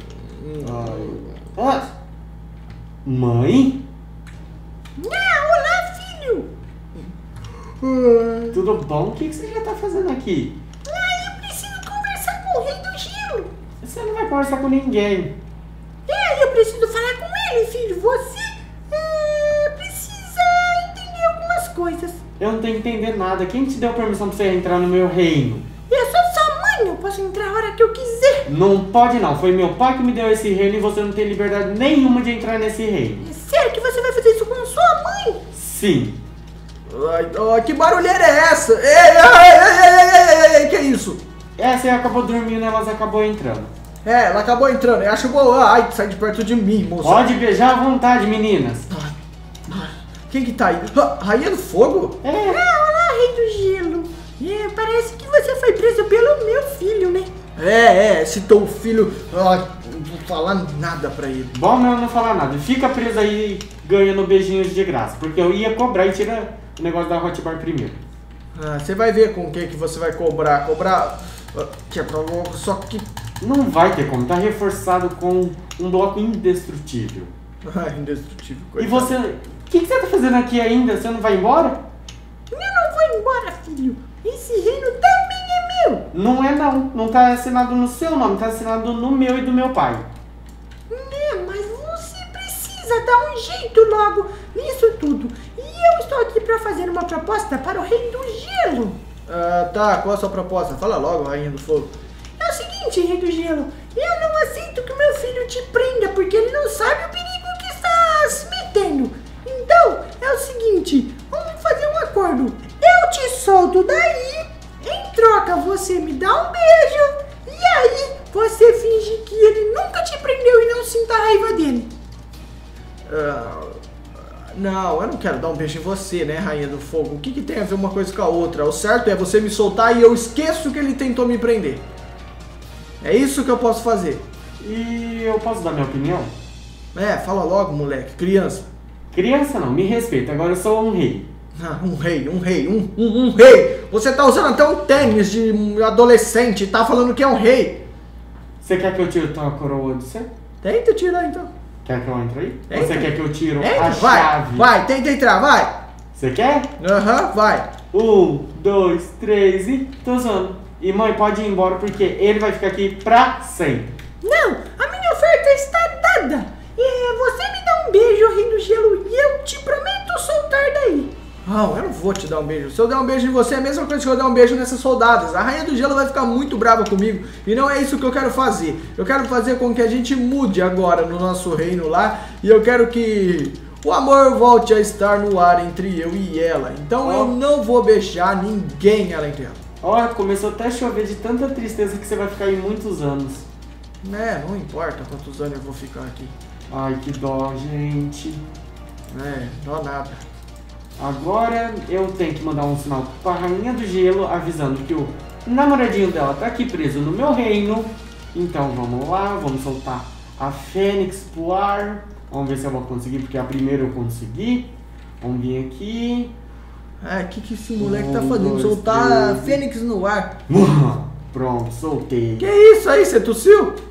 Ai. Ah. Mãe? Ah, olá, filho! Tudo bom? O que, que você já tá fazendo aqui? Ah, eu preciso conversar com o rei do gelo! Você não vai conversar com ninguém. É, eu preciso falar com ele, filho. Você é, precisa entender algumas coisas. Eu não tô entendendo nada. Quem te deu permissão pra você entrar no meu reino? Eu sou sua mãe, eu posso entrar a hora que eu quiser. Não pode não. Foi meu pai que me deu esse reino e você não tem liberdade nenhuma de entrar nesse reino. É sério que você vai fazer isso com sua mãe? Sim. Ai, ai, que barulheira é essa? Ei, ei, ei, ei, ei, que isso? Essa aí acabou dormindo, elas acabou entrando. É, ela acabou entrando. Eu acho boa. Ai, sai de perto de mim, moça. Pode beijar à vontade, meninas. Quem que tá aí? Ra- Rainha do Fogo? É. Ah, olá, rei do gelo. É, parece que você foi É, é, esse teu filho. Ai, não vou falar nada pra ele. Bom mesmo não falar nada. Fica preso aí ganhando beijinhos de graça. Porque eu ia cobrar e tira o negócio da Hot Bar primeiro. Ah, você vai ver com o que que você vai cobrar. Cobrar. ah, Que é pra louco, só que. Não vai ter como. Tá reforçado com um bloco indestrutível. Ai, indestrutível. E coitado. você... O que, que você tá fazendo aqui ainda? Você não vai embora? Eu não vou embora, filho. Esse reino é meu. Não é não. Não tá assinado no seu nome. Tá assinado no meu e do meu pai. É, mas você precisa dar um jeito logo nisso tudo. E eu estou aqui para fazer uma proposta para o rei do gelo. Ah, tá, qual a sua proposta? Fala logo, Rainha do Fogo. É o seguinte, rei do gelo. Eu não aceito que o meu filho te prenda porque ele não sabe o perigo que está se metendo. Então, é o seguinte, vamos fazer um acordo. Eu te solto daí, troca você me dá um beijo e aí você finge que ele nunca te prendeu e não sinta a raiva dele. Ah, não, eu não quero dar um beijo em você, né, Rainha do Fogo? O que, que tem a ver uma coisa com a outra? O certo é você me soltar e eu esqueço que ele tentou me prender. É isso que eu posso fazer. E eu posso dar minha opinião? É, fala logo, moleque, criança. Criança não, me respeita. Agora eu sou um rei. Ah, um rei, um rei, um, um, um rei. Você tá usando até um tênis de adolescente e tá falando que é um rei. Você quer que eu tire tua coroa de você? Tenta tirar então. Quer que eu entre aí? Entra. você quer que eu Entra, a vai, chave? vai, tenta entrar, vai. Você quer? Aham, vai. Um, dois, três e... Tô usando. E mãe, pode ir embora porque ele vai ficar aqui pra sempre. Não, a minha oferta está dada. É, você me dá um beijo, rei do gelo, e eu te prometo soltar daí. Não, eu não vou te dar um beijo. Se eu der um beijo em você, é a mesma coisa que eu dar um beijo nessas soldadas. A Rainha do Gelo vai ficar muito brava comigo. E não é isso que eu quero fazer. Eu quero fazer com que a gente mude agora no nosso reino lá. E eu quero que o amor volte a estar no ar entre eu e ela. Então eu Oh. não vou beijar ninguém além dela. Ó, começou até a chover de tanta tristeza que você vai ficar aí muitos anos. É, não importa quantos anos eu vou ficar aqui. Ai, que dó, gente. É, não nada. Agora eu tenho que mandar um sinal pra Rainha do Gelo avisando que o namoradinho dela tá aqui preso no meu reino. Então vamos lá, vamos soltar a Fênix pro ar. Vamos ver se eu vou conseguir, porque a primeira eu consegui. Vamos vir aqui. É, o que, que esse moleque tá Um, fazendo? dois, Soltar a três. Fênix no ar. Pronto, soltei. Que isso aí? Você tossiu?